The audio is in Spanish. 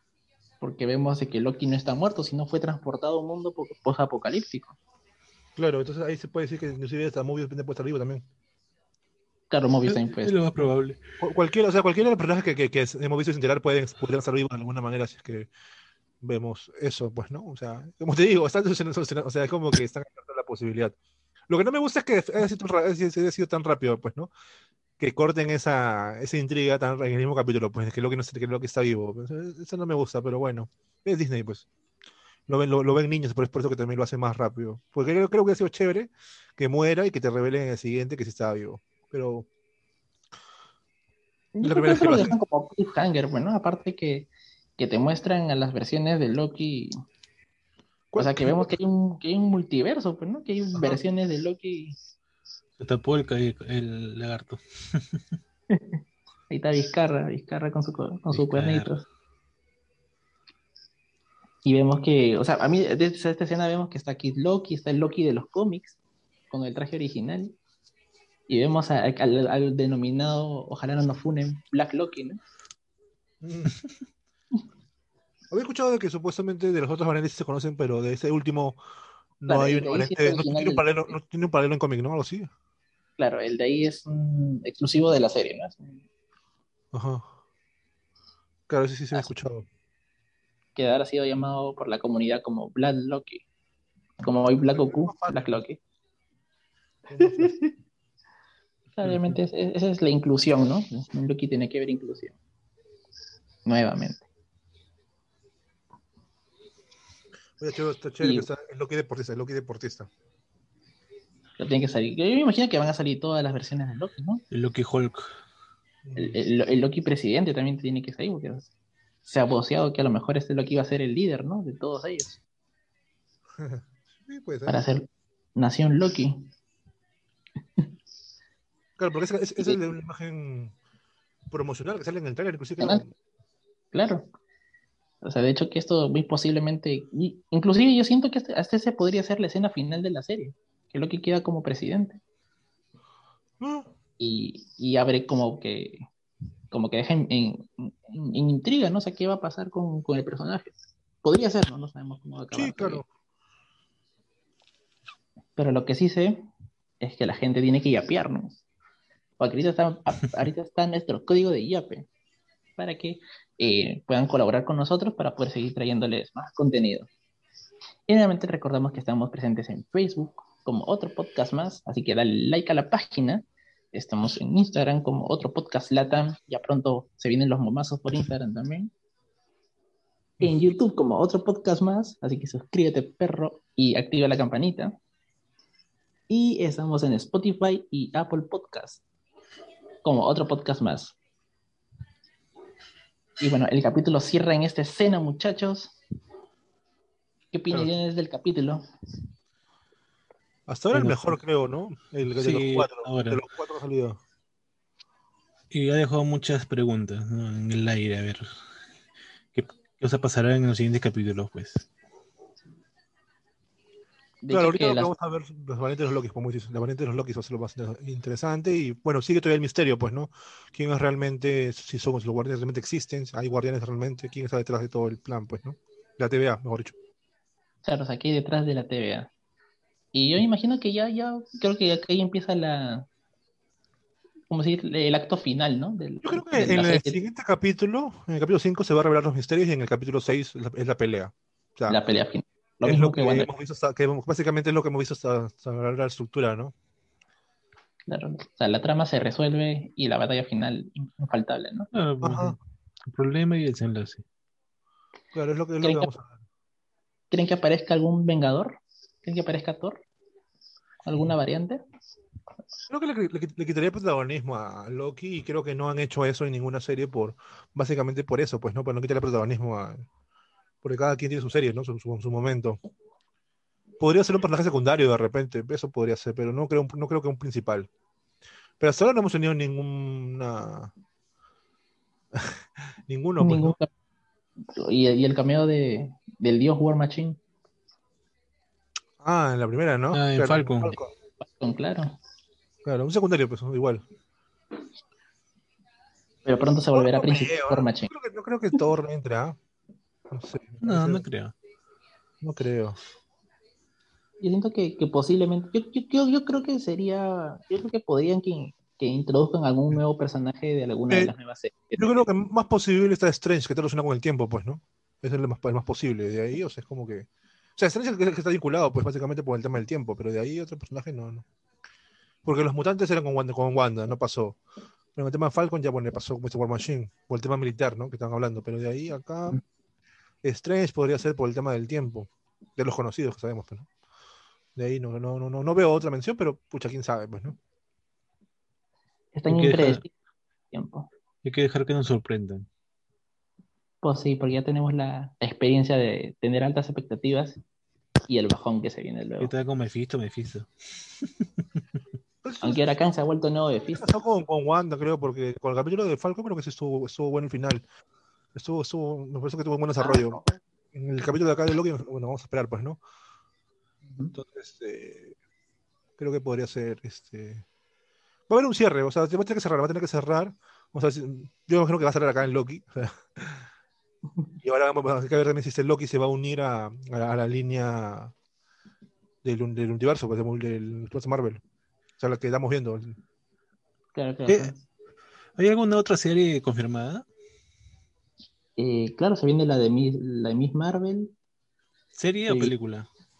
Porque vemos de que Loki no está muerto, sino fue transportado a un mundo po- post-apocalíptico. Claro, entonces ahí se puede decir que inclusive hasta Mobius puede estar vivo también. Claro, Mobius también Es pues. lo más probable. Cu- Cualquiera, o sea, cualquiera de los personajes que, que, que hemos visto sin enterar pueden, podrían estar vivos de alguna manera si es que vemos eso, pues, ¿no? O sea, como te digo, están, o sea, es como que están la posibilidad. Lo que no me gusta es que haya sido, haya sido tan rápido, pues, ¿no? Que corten esa, esa intriga tan en el mismo capítulo, pues, que Loki no sé, que Loki está vivo. Pues, eso no me gusta, pero bueno. Es Disney, pues. Lo ven, lo, lo ven niños, por, por eso que también lo hacen más rápido. Porque creo, creo que ha sido chévere que muera y que te revelen en el siguiente que sí estaba vivo. Pero Yo creo que eso lo dejan como cliffhanger, bueno, aparte que, que te muestran a las versiones de Loki. O sea, que vemos que hay un, que hay un multiverso, pues, ¿no? Que hay Ajá. versiones de Loki. Se tapó el, el lagarto. Ahí está Vizcarra, Vizcarra con su, co- con sus Vizcarra. cuernitos. Y vemos que, o sea, a mí de esta esta escena vemos que está Kid Loki, está el Loki de los cómics, con el traje original. Y vemos a- al, al denominado, ojalá no nos funen, Black Loki, ¿no? Mm. Había escuchado de que supuestamente de los otros variantes se conocen, pero de ese último no Claro, hay un variante, no tiene un paralelo, no tiene un paralelo en cómic, ¿no? Algo así. Claro, el de ahí es un exclusivo de la serie, ¿no? Ajá. Claro, ese sí se ha escuchado. que ahora ha sido llamado por la comunidad como Black Loki. Como hoy Black Goku, Black Loki. Es- esa es la inclusión, ¿no? Un Loki tiene que ver inclusión. Nuevamente. Oye, chévere, está chévere Y- que está el Loki deportista, el Loki deportista. Pero tiene que salir. Yo me imagino que van a salir todas las versiones de Loki, ¿no? El Loki Hulk. El, el- el Loki presidente también tiene que salir, porque se ha voceado que a lo mejor este Loki va a ser el líder, ¿no? De todos ellos. Sí, puede ser. Para ser Nación Loki. Claro, porque ese- ese es de una imagen promocional que sale en el trailer, inclusive. Claro. O sea, de hecho que esto muy posiblemente, y- inclusive yo siento que este- hasta ese podría ser la escena final de la serie, que Loki queda como presidente Ah, y, y abre como que, como que deja en, en- en- en intriga, ¿no? O sea, qué va a pasar con, con el personaje. Podría ser, ¿no? No sabemos cómo va a acabar. sí, claro. Pero lo que sí sé es que la gente tiene que yapearnos. Porque ahorita está, ahorita nuestro código de yape para que eh, puedan colaborar con nosotros para poder seguir trayéndoles más contenido. Y nuevamente recordamos que estamos presentes en Facebook como otro podcast más, así que dale like a la página. Estamos en Instagram como otro podcast Latam. Ya pronto se vienen los momazos por Instagram también. En YouTube como otro podcast más, así que suscríbete perro y activa la campanita. Y estamos en Spotify y Apple Podcast como otro podcast más. Y bueno, el capítulo cierra en esta escena, muchachos. ¿Qué Claro. del capítulo? Hasta ahora el mejor, creo, ¿no? El de sí, los cuatro. ahora. De los cuatro ha salido. Y ha dejado muchas preguntas ¿no? en el aire, a ver. ¿Qué, qué cosa pasará en los siguientes capítulos, pues? Claro, ahorita que vamos a ver los variantes de los Lokis, como dices, de los Lokis va a ser lo más interesante y bueno, sigue todavía el misterio, pues, ¿no? ¿Quién es realmente, si somos los guardianes realmente existen, hay guardianes realmente, quién está detrás de todo el plan, pues, ¿no? La TVA, mejor dicho. Claro, o sea, aquí detrás de la TVA. Y yo imagino que ya, ya, creo que ya empieza la, como decir, el acto final, ¿no? Del- Yo creo que en el serie, siguiente capítulo, en el capítulo 5 se va a revelar los misterios y en el capítulo 6 es la, es la pelea. O sea, la pelea final. Lo es mismo lo que que Wanda, hemos visto hasta, que básicamente es lo que hemos visto hasta, hasta la estructura, ¿no? claro. O sea, la trama se resuelve y la batalla final infaltable, ¿no? Claro, pues, Ajá. el problema y el desenlace. Claro, es lo que, es lo ¿Creen que que- vamos a ver. ¿Creen que aparezca algún Vengador? ¿Creen que aparezca Thor? ¿Alguna variante? Creo que le, le- le quitaría protagonismo a Loki y creo que no han hecho eso en ninguna serie por básicamente por eso, pues no, para no quitarle protagonismo a porque cada quien tiene su serie, ¿no? Su, su, su momento. Podría ser un personaje secundario de repente, eso podría ser, pero no creo, no creo que un principal. Pero hasta ahora no hemos tenido ninguna ninguno, pues, Ningún ¿no? cap- y, y el cameo de, del dios War Machine, Ah, en la primera, ¿no? Ah, en Claro, Falcon. con claro. Claro, un secundario, pues igual. Pero pronto se volverá No príncipe creo, War ¿no? Machine. No creo que, no creo que Thor entre, ¿ah? No sé. No, no creo. no creo. Yo siento que, que posiblemente, yo, yo, yo, yo creo que sería, yo creo que podrían que, que introduzcan algún nuevo personaje de alguna de Eh, las nuevas series. Yo creo que más posible está Strange, que te relaciona con el tiempo, pues, ¿no? Eso es lo más, el más posible. De ahí, o sea, es como que O sea, Strange es el que está vinculado, pues básicamente por el tema del tiempo, pero de ahí otro personaje no, no. Porque los mutantes eran con Wanda, con Wanda no pasó. Pero en el tema de Falcon ya bueno, pasó como este War Machine, por el tema militar, ¿no? Que están hablando, pero de ahí acá Strange podría ser por el tema del tiempo, de los conocidos que sabemos, pero de ahí no, no, no, no, no veo otra mención, pero pucha, quién sabe, pues, ¿no? Están impredecibles tiempo. Hay que dejar que nos sorprendan. Pues sí, porque ya tenemos la experiencia de tener altas expectativas y el bajón que se viene ¿Qué luego. tal con Mephisto, Mephisto? Pues, Aunque ahora Kang se ha vuelto nuevo fiesta. pasó con, con Wanda, creo, porque con el capítulo de Falcon creo que sí estuvo, estuvo bueno el final. Estuvo, estuvo, me parece que tuvo un buen desarrollo. En el capítulo de acá de Loki, bueno, vamos a esperar, pues, ¿no? Entonces, eh, creo que podría ser, este... Va a haber un cierre, o sea, va a tener que cerrar, va a tener que cerrar. O sea, yo imagino que va a cerrar acá en Loki. o sea. y ahora vamos a ver también si este Loki se va a unir a, a la, a la línea del, del universo, pues, del, del universo Marvel. O sea, la que estamos viendo. Claro, claro. Eh, ¿Hay alguna otra serie confirmada? Eh, claro, se viene la de, Miss, la de Miss Marvel. ¿Serie o película?